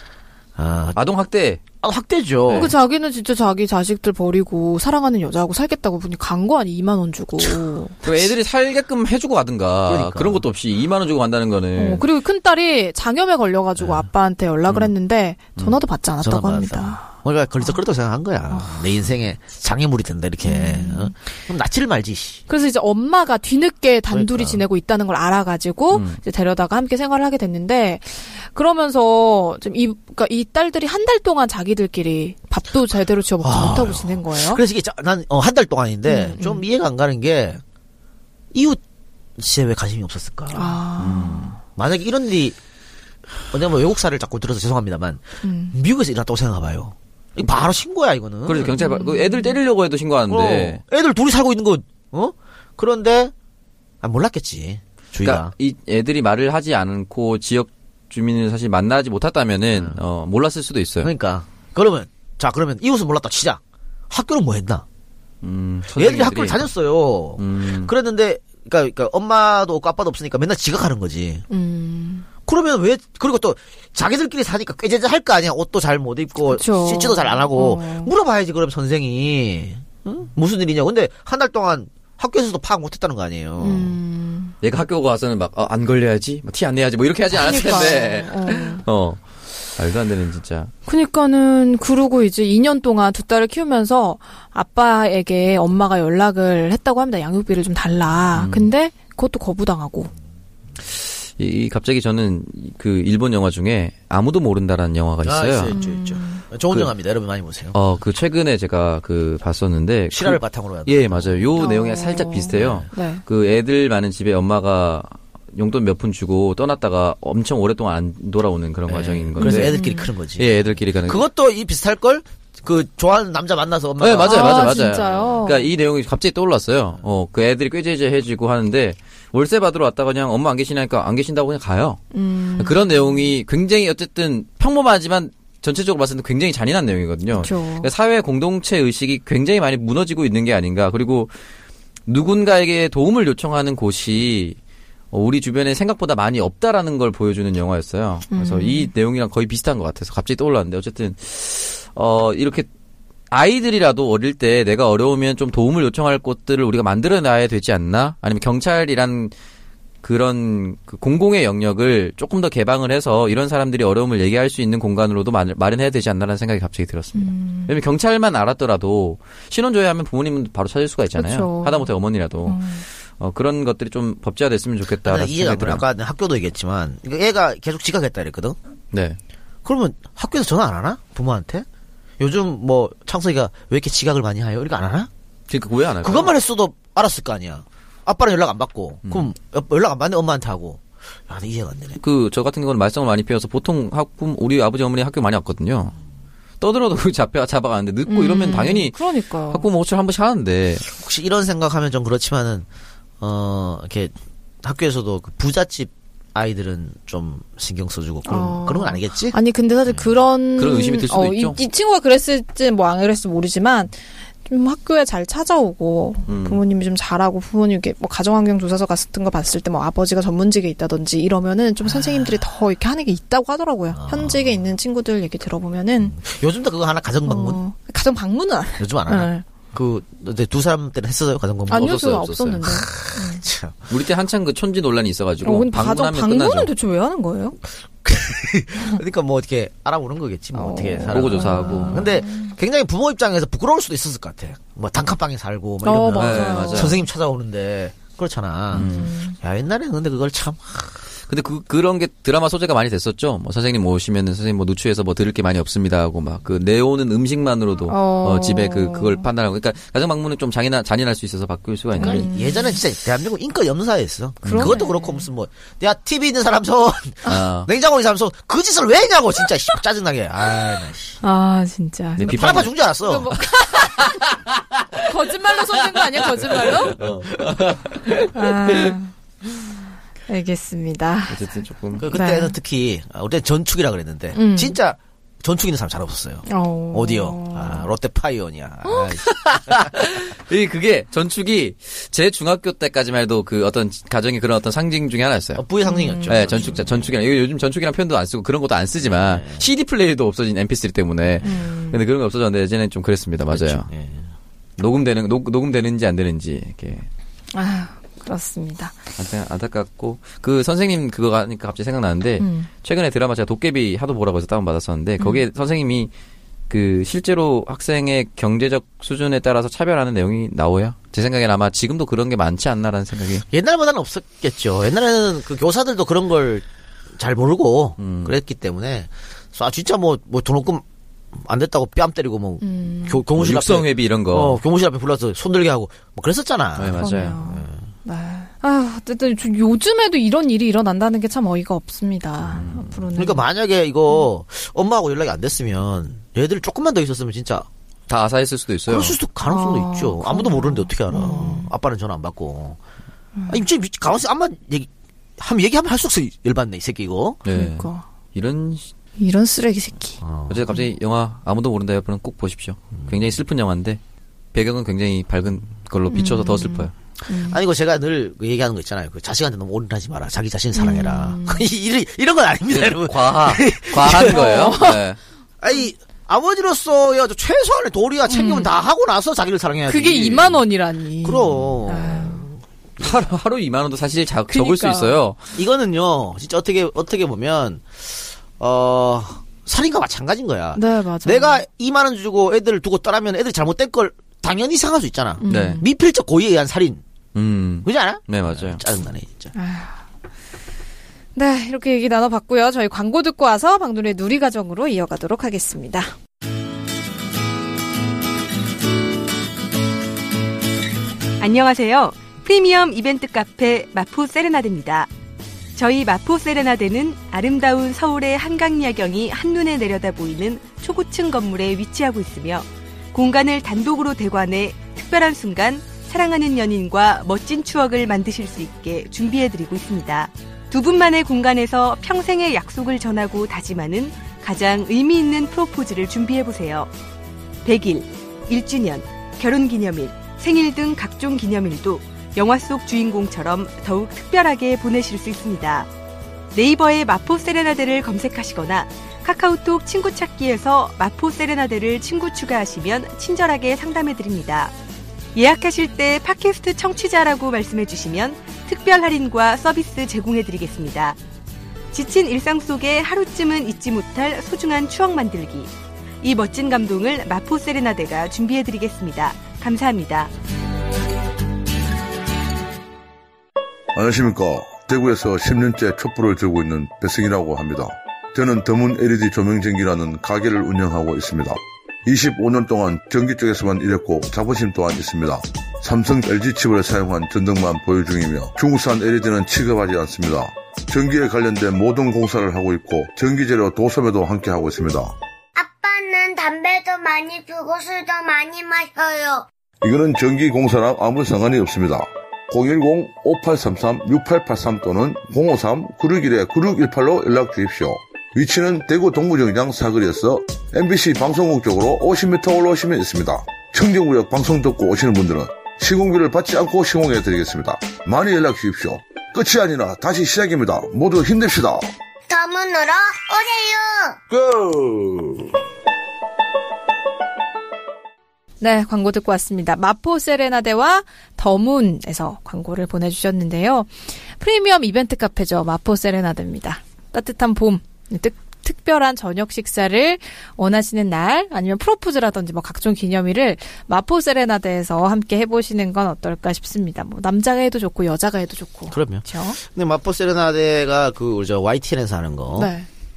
아, 아동 학대. 아, 학대죠. 그 자기는 진짜 자기 자식들 버리고 사랑하는 여자하고 살겠다고 보니 광고 한 2만 원 주고. 그 애들이 살게끔 해주고 가든가 그러니까. 그런 것도 없이 2만 원 주고 간다는 거는 네. 어, 그리고 큰 딸이 장염에 걸려가지고 아빠한테 연락을 했는데 전화도 받지 음. 전화 않았다고 받았다. 합니다. 우리가 걸리서 그렇다고 생각한 아. 거야. 내 인생에 장애물이 된다 이렇게. 음. 어? 그럼 낯을 말지. 씨. 그래서 이제 엄마가 뒤늦게 단둘이 그러니까. 지내고 있다는 걸 알아가지고 음. 이제 데려다가 함께 생활을 하게 됐는데 그러면서 좀이 그러니까 이 딸들이 한 달 동안 자기들끼리 밥도 제대로 지어먹지 못하고 지낸 어? 거예요. 아. 그래서 이게 난한 달 음, 동안인데 좀 이해가 안 가는 게 이웃에 왜 관심이 없었을까. 음. 아, 만약에 이런 일이 왜냐면 외국사를 자꾸 들어서 죄송합니다만 음. 미국에서 일어났다고 생각해봐요. 이거 바로 신고야 이거는. 그렇죠. 그래서 경찰 그 애들 때리려고 해도 신고하는데 음. 어, 애들 둘이 살고 있는 거 어? 그런데 아, 몰랐겠지. 그러니까 주의가. 이 애들이 말을 하지 않고 지역 주민을 사실 만나지 못했다면은 어, 몰랐을 수도 있어요. 음. 그러니까. 그러면자 그러면 이웃은 몰랐다 치자. 학교는 뭐 했나? 음, 애들이 선생님들이- 학교를 다녔어요. 음, 그랬는데 그러니까, 그러니까 엄마도 없고 아빠도 없으니까 맨날 지각하는 거지. 음, 그러면 왜 그리고 또 자기들끼리 사니까 꾀제제 할 거 아니야. 옷도 잘 못 입고 그쵸. 씻지도 잘 안 하고 어. 물어봐야지 그럼 선생이 응? 무슨 일이냐. 근데 한 달 동안 학교에서도 파악 못했다는 거 아니에요. 음. 얘가 학교 가서는 막 어, 안 걸려야지, 티 안 내야지, 뭐 이렇게 하지 않았을 텐데. 어. 어, 말도 안 되는 진짜. 그니까는 그러고 이제 2년 동안 두 딸을 키우면서 아빠에게 엄마가 연락을 했다고 합니다. 양육비를 좀 음. 달라. 근데 그것도 거부당하고. 이, 이 갑자기 저는 이- 그 일본 영화 중에 아무도 모른다라는 영화가 있어요. 음. 그 있죠, 있죠. 좋은 영화입니다. 여러분 많이 보세요. 어, 그 최근에 제가 그 봤었는데. 실화를 그, 바탕으로 해야 돼. 예, 맞아요. 요 어. 내용이 살짝 비슷해요. 네. 그 애들 많은 집에 엄마가 용돈 몇 푼 주고 떠났다가 엄청 오랫동안 안 돌아오는 그런 과정인 네. 건데. 그래서 애들끼리 크는 거지. 예, 애들끼리 가는. 그것도 이 비슷할 걸 그 좋아하는 남자 만나서 엄마가 네, 맞아요, 아, 맞아요, 맞아요. 진짜요? 그러니까 이 내용이 갑자기 떠올랐어요. 어, 그 애들이 꾀죄죄 해주고 하는데 월세 받으러 왔다가 그냥 엄마 안 계시니까 안 계신다고 그냥 가요. 음. 그런 내용이 굉장히 어쨌든 평범하지만 전체적으로 봤을 때 굉장히 잔인한 내용이거든요. 그쵸. 그러니까 사회 공동체 의식이 굉장히 많이 무너지고 있는 게 아닌가. 그리고 누군가에게 도움을 요청하는 곳이 어, 우리 주변에 생각보다 많이 없다라는 걸 보여주는 영화였어요. 그래서 음. 이 내용이랑 거의 비슷한 것 같아서 갑자기 떠올랐는데 어쨌든 어 이렇게 아이들이라도 어릴 때 내가 어려우면 좀 도움을 요청할 곳들을 우리가 만들어 놔야 되지 않나? 아니면 경찰이란 그런 그 공공의 영역을 조금 더 개방을 해서 이런 사람들이 어려움을 얘기할 수 있는 공간으로도 마- 마련해야 되지 않나라는 생각이 갑자기 들었습니다. 음. 왜냐면 경찰만 알았더라도 신원조회하면 부모님은 바로 찾을 수가 있잖아요. 그쵸. 음. 하다못해 어머니라도 어, 그런 것들이 좀 법제화됐으면 나는 좋겠다라는 이해가 생각이 안 돼. 들어요. 아까 학교도 얘기했지만 이거 애가 계속 지각했다 그랬거든. 네. 그러면 학교에서 전화 안 하나? 부모한테? 요즘 뭐 창석이가 왜 이렇게 지각을 많이 해요? 이렇게 안 하나? 그러니까 왜안 할까요? 그것만 했어도 알았을 거 아니야. 아빠랑 연락 안 받고 그럼 여- 연락 안 받는 엄마한테 하고. 야, 나 이해가 안 되네. 그 저 같은 경우는 말썽을 많이 피워서 보통 학부 우리 아버지 어머니 학교 많이 왔거든요. 떠들어도 잡혀 잡아가는데 늦고 이러면 당연히 그러니까. 학부모 호출 한 번씩 하는데 혹시 이런 생각하면 좀 그렇지만은 어 이렇게 학교에서도 그 부잣집 아이들은 좀 신경 써주고 그런 어. 그런 건 아니겠지? 아니 근데 사실 그런 그런 의심이 들 수도 어, 이- 있죠. 이, 친구가 그랬을지 뭐 안 그랬을지 모르지만 좀 학교에 잘 찾아오고 음. 부모님이 좀 잘하고 부모님 이렇게 뭐 가정환경 조사서 같은 거 봤을 때 뭐 아버지가 전문직에 있다든지 이러면은 아. 좀 선생님들이 더 이렇게 하는 게 있다고 하더라고요. 현직에 있는 친구들 얘기 들어보면은 요즘도 그거 하나 가정 방문 어, 가정 방문은 안 해요. 요즘 안 하나? 그 이제 두 사람 때는 했었어요 가정 방문. 아니요, 없었어요, 저 없었어요. 네. 없었는데. 참. 우리 때 한창 그 촌지 논란이 있어가지고 어, 근데 가정 방문하면 방문은 끝나죠. 대체 왜 하는 거예요? 그러니까 뭐 어떻게 알아보는 거겠지 뭐 어. 어... 떻게 아. 보고 조사하고. 근데 굉장히 부모 입장에서 부끄러울 수도 있었을 것 같아. 뭐 단칸방에 살고 막 어, 이러면 네, 맞아요. 맞아요. 선생님 찾아오는데 그렇잖아. 음. 야 옛날에 근데 그걸 참 근데 그 그런 게 드라마 소재가 많이 됐었죠. 뭐 선생님 오시면은 선생님 뭐 누추해서 뭐 들을 게 많이 없습니다 하고 막 그 내오는 음식만으로도 어. 어, 집에 그 그걸 판단하고 그러니까 가정 방문은 좀 잔인한 잔인할 수 있어서 바뀔 수가 있는 음. 데그 예전에 진짜 대한민국 인권 없는 사회였어. 그러네. 그것도 그렇고 무슨 뭐야 TV 있는 사람 손 음. 아. 냉장고 있는 사람 손 그 짓을 왜 했냐고 진짜 씨, 짜증나게. 아나 씨. 아 진짜 네, 팔 아파 비판 죽는 줄 알았어. 뭐- 거짓말로 쏘는 거 아니야? 거짓말로? 아, 알겠습니다. 어쨌든 조금 그, 때는 네. 음. 특히 아, 우리 때 전축이라 그랬는데 진짜 전축 있는 사람 잘 없었어요. 어. 어디요? 아, 롯데파이오니아. 아이씨. 이 그게 전축이 제 중학교 때까지만 해도 그 어떤 가정의 그런 어떤 상징 중에 하나였어요. 어, 부의 상징이었죠. 네, 전축, 전축이랑, 이거 요즘 전축이랑 표현도 안 쓰고 그런 것도 안 쓰지만, CD 플레이도 없어진 MP3 때문에. 근데 그런 게 없어졌는데 예전엔 좀 음. 그랬습니다. 맞아요. 예. 녹음되는, 녹, 녹음되는지 안 되는지, 이렇게. 아 그렇습니다. 안타- 안타깝고, 그 선생님 그거 하니까 갑자기 생각나는데, 최근에 드라마 제가 도깨비 하도 보라고 해서 다운받았었는데, 거기에 선생님이 그 실제로 학생의 경제적 수준에 따라서 차별하는 내용이 나오요? 제 생각엔 아마 지금도 그런 게 많지 않나라는 생각이 옛날보다는 없었겠죠. 옛날에는 그 교사들도 그런 걸 잘 모르고 음. 그랬기 때문에 아 진짜 뭐뭐 돈없고 안 됐다고 뺨 때리고 뭐 교, 뭐 교무실 앞에 육성회비 이런 거. 어, 교무실 앞에 불러서 손들게 하고 뭐 그랬었잖아. 네, 맞아요. 그러네요. 네. 아, 어쨌든 저 요즘에도 이런 일이 일어난다는 게 참 어이가 없습니다. 음. 앞으로는. 그러니까 만약에 이거 엄마하고 연락이 안 됐으면 얘들 조금만 더 있었으면 진짜 다 아사했을 수도 있어요. 그럴 수도 가능성도 아, 있죠. 아무도 모르는데 어떻게 알아? 아빠는 전화 안 받고. 아, 이제 미- 가만히 있어. 아마 얘기 하면 얘기하면 할수록 열받네 이 새끼 이거. 네. 그러니까. 이런 시- 이런 쓰레기 새끼. 어제 갑자기 영화 아무도 모른다 여러분 꼭 보십시오. 굉장히 슬픈 영화인데 배경은 굉장히 밝은 걸로 비춰서 더 슬퍼요. 아니 이거 제가 늘그 얘기하는 거 있잖아요. 그 자식한테 너무 올인하지 마라. 자기 자신 사랑해라. 음. 이런 이런 건 아닙니다, 음. 여러분. 네, 과하 과한 거예요. 네. 아니 아버지로서 야, 저 최소한의 도리와 책임은 다 하고 나서 자기를 사랑해야지. 음. 그게 예. 2만 원이라니. 그럼. 하루 하루 2만 원도 사실 자- 적을 수 그러니까. 있어요. 이거는요, 진짜 어떻게, 어떻게 보면, 어, 살인과 마찬가지인 거야. 네, 맞아요. 내가 2만원 주고 애들을 두고 떠나면 애들 잘못된 걸 당연히 생각할 수 있잖아. 음. 네. 미필적 고의에 의한 살인. 음. 그지 않아? 네 맞아요. 짜증나네, 진짜. 네, 이렇게 얘기 나눠봤고요. 저희 광고 듣고 와서 방돌의 누리과정으로 이어가도록 하겠습니다. 안녕하세요. 프리미엄 이벤트 카페 마포 세레나데입니다. 저희 마포 세레나데는 아름다운 서울의 한강 야경이 한눈에 내려다 보이는 초고층 건물에 위치하고 있으며 공간을 단독으로 대관해 특별한 순간 사랑하는 연인과 멋진 추억을 만드실 수 있게 준비해드리고 있습니다. 두 분만의 공간에서 평생의 약속을 전하고 다짐하는 가장 의미 있는 프로포즈를 준비해보세요. 100일, 1주년, 결혼 기념일, 생일 등 각종 기념일도 영화 속 주인공처럼 더욱 특별하게 보내실 수 있습니다. 네이버에 마포 세레나데를 검색하시거나 카카오톡 친구 찾기에서 마포 세레나데를 친구 추가하시면 친절하게 상담해 드립니다. 예약하실 때 팟캐스트 청취자라고 말씀해 주시면 특별 할인과 서비스 제공해 드리겠습니다. 지친 일상 속에 하루쯤은 잊지 못할 소중한 추억 만들기. 이 멋진 감동을 마포 세레나데가 준비해 드리겠습니다. 감사합니다. 안녕하십니까. 대구에서 10년째 촛불을 들고 있는 배승이라고 합니다. 저는 드문 LED 조명전기라는 가게를 운영하고 있습니다. 25년 동안 전기 쪽에서만 일했고 자부심 또한 있습니다. 삼성 LG 칩을 사용한 전등만 보유 중이며 중국산 LED는 취급하지 않습니다. 전기에 관련된 모든 공사를 하고 있고 전기재료 도소매도 함께 하고 있습니다. 아빠는 담배도 많이 피고 술도 많이 마셔요. 이거는 전기 공사랑 아무 상관이 없습니다. 010-5833-6883 또는 053-961-9618로 연락 주십시오. 위치는 대구 동부정장 사거리에서 MBC 방송국 쪽으로 50m 올라오시면 있습니다. 청정구역 방송 듣고 오시는 분들은 시공비를 받지 않고 시공해 드리겠습니다. 많이 연락 주십시오. 끝이 아니라 다시 시작입니다. 모두 힘냅시다. 더문으로 오세요. 네, 광고 듣고 왔습니다. 마포 세레나데와 더문에서 광고를 보내주셨는데요. 프리미엄 이벤트 카페죠. 마포 세레나데입니다. 따뜻한 봄, 특, 특별한 저녁 식사를 원하시는 날, 아니면 프로포즈라든지 뭐 각종 기념일을 마포 세레나데에서 함께 해보시는 건 어떨까 싶습니다. 뭐 남자가 해도 좋고 여자가 해도 좋고. 그럼요. 그렇죠. 근데 마포 세레나데가 그 우리 저 YTN에서 하는 거 네.